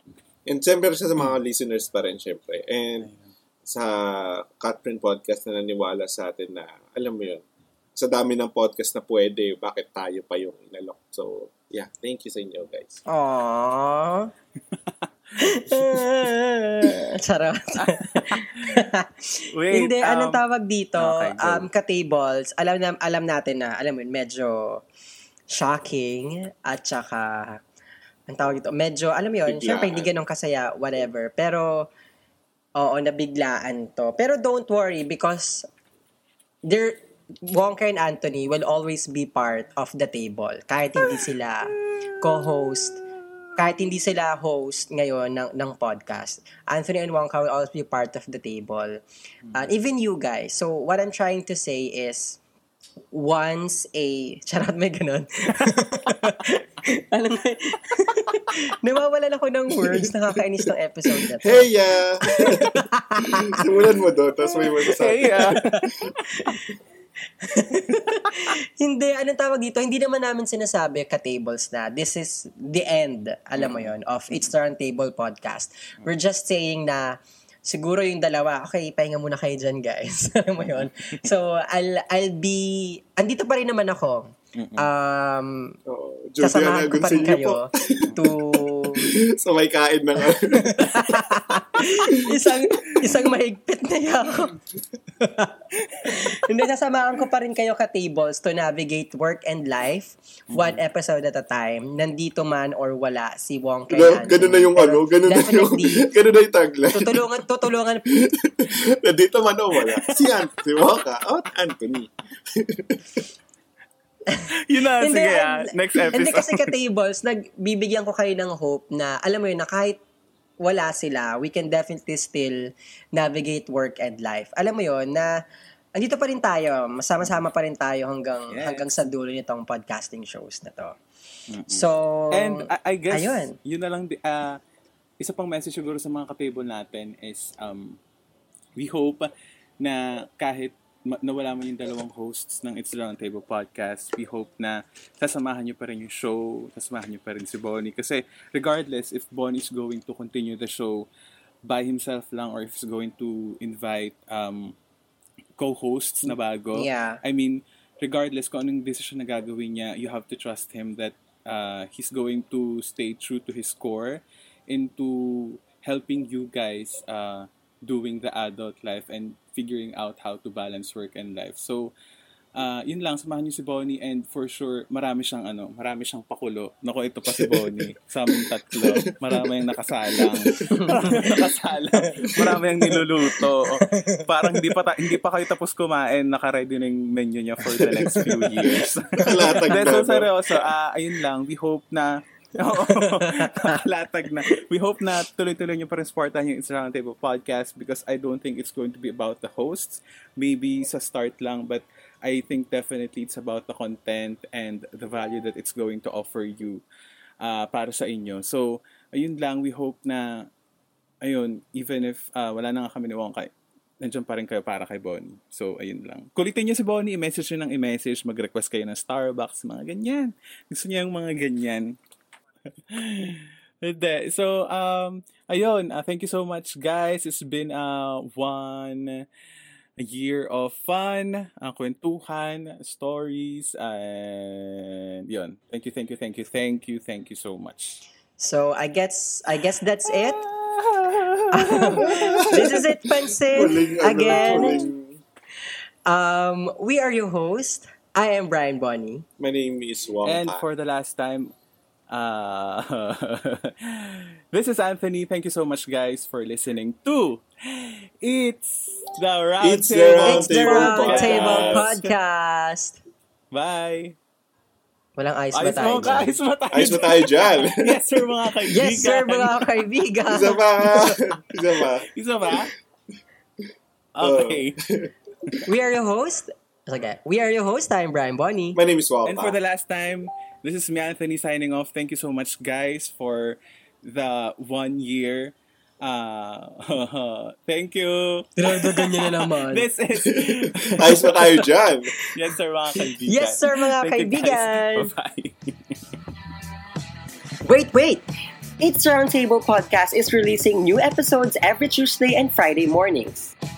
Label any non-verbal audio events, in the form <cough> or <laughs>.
And siyempre sa mga listeners pa rin, syempre. And sa Catherine Podcast na naniwala sa atin na, alam mo yun, sa dami ng podcast na pwede, bakit tayo pa yung inalok. So, yeah. Thank you sa inyo, guys. Aww. <laughs> <laughs> Charot. <laughs> Wait, Hindi, um, anong tawag dito? Okay, um, ka-tables, alam, na, alam natin na, alam mo yun, medyo shocking at saka ang tawag dito, medyo, alam mo yun, syempre hindi ganun kasaya, whatever. Pero, oo, nabiglaan to. Pero don't worry because there, Wonka and Anthony will always be part of the table. Kahit hindi sila co-host, kahit hindi sila host ngayon ng, ng podcast, Anthony and Wongka will always be part of the table. And even you guys. So, what I'm trying to say is, once a... <laughs> Charot, may ganun. <laughs> Alam mo, <laughs> nawawalan ako ng words. Nakakainis ng episode na to. Hey, ya! Simulan mo doon, tapos may word sa Hey, ah. <laughs> Hindi, anong tawag dito? Hindi naman namin sinasabi ka-tables na this is the end, alam mo yon of It's the Round Table podcast. We're just saying na siguro yung dalawa, okay, pahinga muna kayo dyan, guys. <laughs> alam mo yon So, I'll, I'll be, andito pa rin naman ako. Um, Oo, Juliana sasamahan ko pa rin kayo to <laughs> Sa may kain ng ano. <laughs> isang isang mahigpit na yako. <laughs> Hindi, sasamahan ko pa rin kayo ka-tables to navigate work and life one episode at a time. Nandito man or wala si Wong kay Ga- Anthony. ganun na yung Pero ano, ganun na yung, ganun na yung tagline. tutulungan, tutulungan, Nandito man o wala. Si Anthony, Waka, out Anthony. <laughs> Yun na, Hindi, sige ah. Next episode. Hindi kasi ka-tables, nagbibigyan ko kayo ng hope na, alam mo yun, na kahit wala sila, we can definitely still navigate work and life. Alam mo yun, na andito pa rin tayo, masama-sama pa rin tayo hanggang Yes. hanggang sa dulo nitong podcasting shows na to. So, And I, I guess, ayun. yun na lang, ah, isa pang message siguro sa mga ka-table natin is, um, we hope na kahit nawala man yung dalawang hosts ng It's the Round Table podcast, we hope na sasamahan nyo pa rin yung show, sasamahan nyo pa rin si Bonnie. Kasi regardless if Bonnie is going to continue the show by himself lang or if he's going to invite um, co-hosts na bago, Yeah. I mean, regardless kung anong decision na gagawin niya, you have to trust him that uh, he's going to stay true to his core into helping you guys uh, doing the adult life and figuring out how to balance work and life. So, uh, yun lang, samahan niyo si Bonnie and for sure, marami siyang ano, marami siyang pakulo. Nako, ito pa si <laughs> Bonnie. sa aming tatlo. Marami yung <laughs> nakasalang. Marami yung nakasalang. Marami yung niluluto. Parang hindi pa, ta- hindi pa kayo tapos kumain, naka-ready na yung menu niya for the next few years. <laughs> Nakalatag na. so seryoso, ah, ayun lang, we hope na Oo, <laughs> nakalatag na. We hope na tuloy-tuloy niyo pa rin supportahan yung It's a Round Table podcast because I don't think it's going to be about the hosts. Maybe sa start lang, but I think definitely it's about the content and the value that it's going to offer you uh, para sa inyo. So, ayun lang, we hope na, ayun, even if uh, wala na nga kami ni Wongkay, nandiyan pa rin kayo para kay Bonnie. So, ayun lang. Kulitin niyo si Bonnie, i-message niyo ng i-message, mag-request kayo ng Starbucks, mga ganyan. Gusto niya yung mga ganyan. <laughs> Hindi. So, um, ayun. Uh, thank you so much, guys. It's been uh, one year of fun, uh, kwentuhan, stories, and yun. Thank you, thank you, thank you, thank you, thank you so much. so I guess I guess that's it. <laughs> this is it, Pansit. Huling, ano, Again, um, we are your host. I am Brian Bonnie. My name is Wong And for the last time, uh, <laughs> this is Anthony. Thank you so much, guys, for listening to It's the Round It's the Table Round It's the Table Round Podcast. Table Podcast. Bye. Walang ayos ba Ayos tayo mo ka, dyan? ayos mo tayo. Ayos mo tayo dyan. <laughs> yes, sir, mga kaibigan. Yes, sir, mga kaibigan. Isa pa. Isa pa. Isa ba? Okay. We are your host. Okay. We are your host. I'm Brian Bonnie. My name is Wong And for the last time, this is me, Anthony, signing off. Thank you so much, guys, for the one year. Uh, <laughs> thank you. Dinagdagan niya na naman. <laughs> This is... <laughs> Ayos mo tayo dyan. yes, sir, mga kaibigan. Yes, sir, mga Thank kaibigan. Bye-bye. Wait, wait! It's Roundtable Podcast is releasing new episodes every Tuesday and Friday mornings.